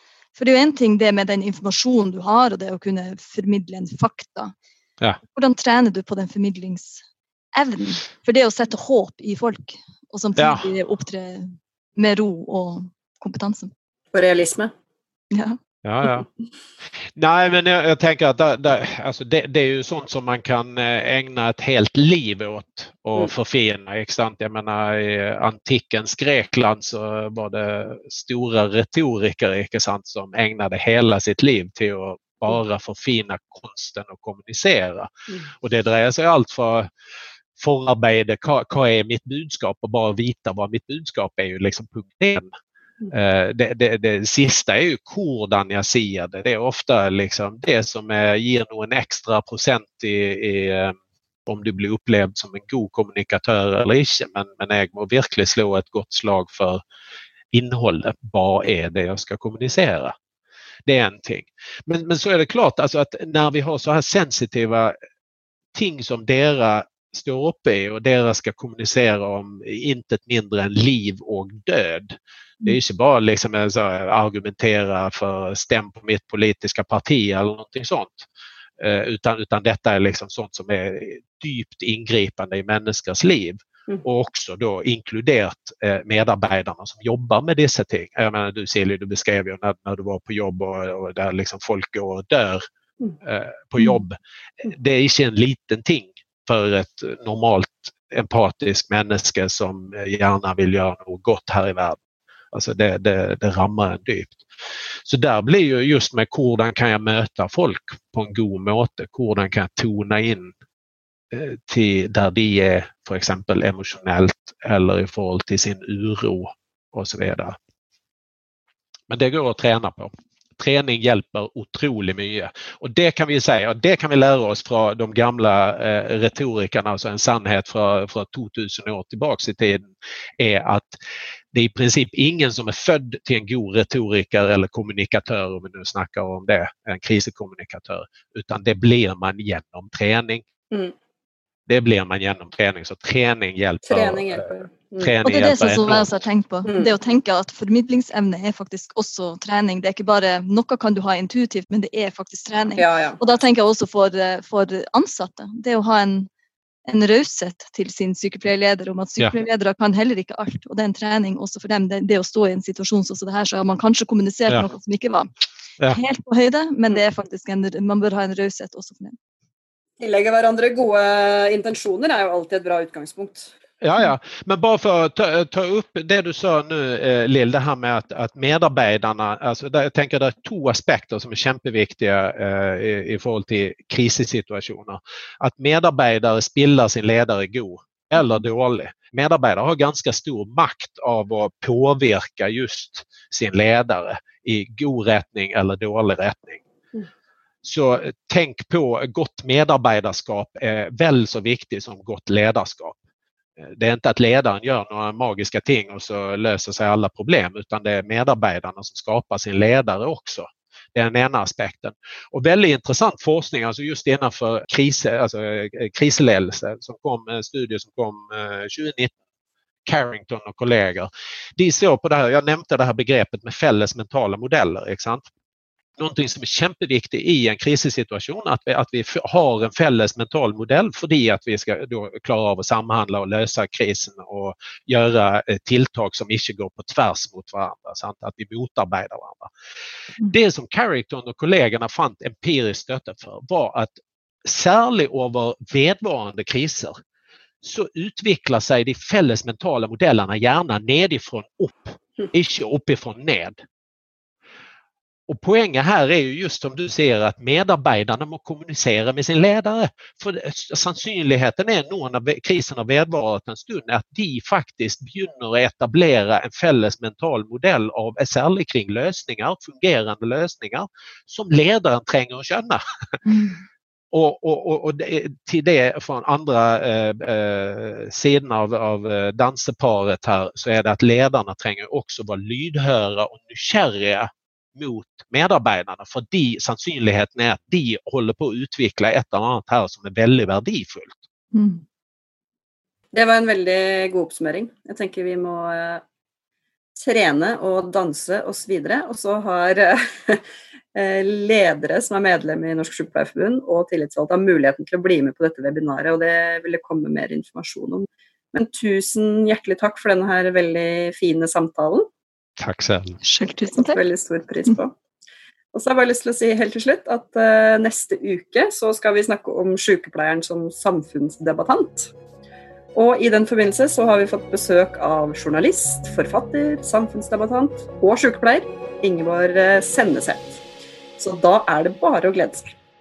For det er jo én ting det med den informasjonen du har, og det å kunne formidle en fakta. Ja. Hvordan trener du på den formidlingsevnen? Evnen. For det å sette håp i folk, og samtidig ja. opptre med ro og kompetanse. Och realism. Ja. Ja, ja. Nej, men jag, jag tänker att det, det, alltså det, det, är ju sånt som man kan eh, ägna ett helt liv åt och mm. förfina. Exakt? Jag menar i antikens Grekland så var det stora retoriker sant, som ägnade hela sitt liv till att bara förfina konsten att kommunicera. Mm. Och det drejer sig allt för förarbete, vad, är mitt budskap och bara veta vad mitt budskap är ju liksom punkt en. Uh, det, det, det, sista är ju hurdan jag ser det. Det är ofta liksom det som är, ger nog en extra procent i, i om du blir upplevd som en god kommunikatör eller inte. Men, men jag må verkligen slå ett gott slag för innehållet. Vad är det jag ska kommunicera? Det är en ting. Men, men så är det klart alltså att när vi har så här sensitiva ting som deras står uppe i och deras ska kommunicera om inte mindre än liv och död. Det är inte bara liksom att argumentera för stäm på mitt politiska parti eller någonting sånt. Eh, utan, utan detta är liksom sånt som är djupt ingripande i människors liv. Mm. Och också då inkluderat eh, medarbetarna som jobbar med dessa ting. Jag menar, du Silje, du beskrev ju när, när du var på jobb och, och där liksom folk går och dör mm. eh, på mm. jobb. Det är inte en liten ting för ett normalt empatiskt människa som eh, gärna vill göra något gott här i världen. Alltså det, det, det rammar en dypt. Så där blir ju just med kurdan kan jag möta folk på en god måte? Kurdan kan jag tona in eh, till där de är för exempel emotionellt eller i förhållande till sin uro och så vidare. Men det går att träna på. Träning hjälper otroligt mycket. Och det kan vi säga, det kan vi lära oss från de gamla eh, retorikerna, alltså en sannhet från, från 2000 år tillbaks i tiden, är att det är i princip ingen som är född till en god retoriker eller kommunikatör, om vi nu snackar om det, en krisekommunikatör, utan det blir man genom träning. Mm. Det blir man genom träning, så träning hjälper. Träning hjälper. Mm. Träning og det er det som jeg også har tenkt på. Mm. Det å tenke at formidlingsevne er faktisk også trening. Det er ikke bare Noe kan du ha intuitivt, men det er faktisk trening. Ja, ja. Og da tenker jeg også for, for ansatte. Det å ha en en raushet til sin sykepleierleder om at sykepleierledere kan heller ikke alt. Og det er en trening også for dem. Det, det å stå i en situasjon som det her, så har man kanskje kommunisert ja. noe som ikke var ja. helt på høyde, men det er faktisk en, man bør ha en raushet også for dem. Tillegge hverandre gode intensjoner er jo alltid et bra utgangspunkt. Ja, ja, men bara för att ta, ta upp det du sa nu eh, Lill, det här med att, att medarbetarna, alltså där, jag tänker det är två aspekter som är kämpeviktiga eh, i, i förhållande till krissituationer. Att medarbetare spillar sin ledare god eller dålig. Medarbetare har ganska stor makt av att påverka just sin ledare i god rättning eller dålig rättning. Mm. Så tänk på gott medarbetarskap är väl så viktigt som gott ledarskap. Eh, det är inte att ledaren gör några magiska ting och så löser sig alla problem utan det är medarbetarna som skapar sin ledare också. Det är den ena aspekten. Och väldigt intressant forskning, alltså just innanför kris, alltså eh, krisledelse, som kom, eh, en studie som kom 2019 Carrington och kollegor. De såg på det här, jag nämnde det här begreppet med fälles mentala modeller. Exakt? Någonting som är kämpeviktigt i en krissituation, att vi, att vi har en fälles mental modell för att vi ska då klara av att samhandla och lösa krisen och göra eh, tilltag som inte går på tvärs mot varandra, sant? att vi motarbetar varandra. Mm. Det som Carrington och kollegorna fann empiriskt stötte för var att särskilt över vedvarande kriser så utvecklar sig de fälles mentala modellerna gärna nedifrån upp, mm. inte uppifrån ned. Och poängen här är ju just som du ser att medarbetarna må kommunicera med sin ledare. För sannolikheten är nog när krisen har vedvarat en stund att de faktiskt begynner att etablera en fälles mental modell av särskilt kring lösningar, fungerande lösningar som ledaren tränger att känna. Mm. Och, och, och, det, till det från andra eh, eh, sidan av, av eh, danseparet här så är det att ledarna tränger också vara lydhöra och nykärriga mot medarbetarna för de, sannolikheten är att de håller på att utveckla ett eller annat här som är väldigt värdefullt. Mm. Det var en väldigt god uppsummering. Jag tänker vi må uh, träna och dansa och så vidare. Och så har uh, ledare som är medlemmar i Norsk Sjukepleierforbund och tillitsvalgte möjligheten till att bli med på detta webbinariet och det vill komma mer information om. Men tusen hjärtligt tack för den här väldigt fina samtalen. Tack själv. Själv tusen tack. Väldigt stor pris på. Och så har jag bara lust til å si helt till slut att uh, neste uke så ska vi snacka om sykepleieren som samfunnsdebattant. Och i den förbindelse så har vi fått besök av journalist, författare, samfunnsdebattant och sykepleier Ingeborg eh, Senneset. Så då är det bara att glädja sig.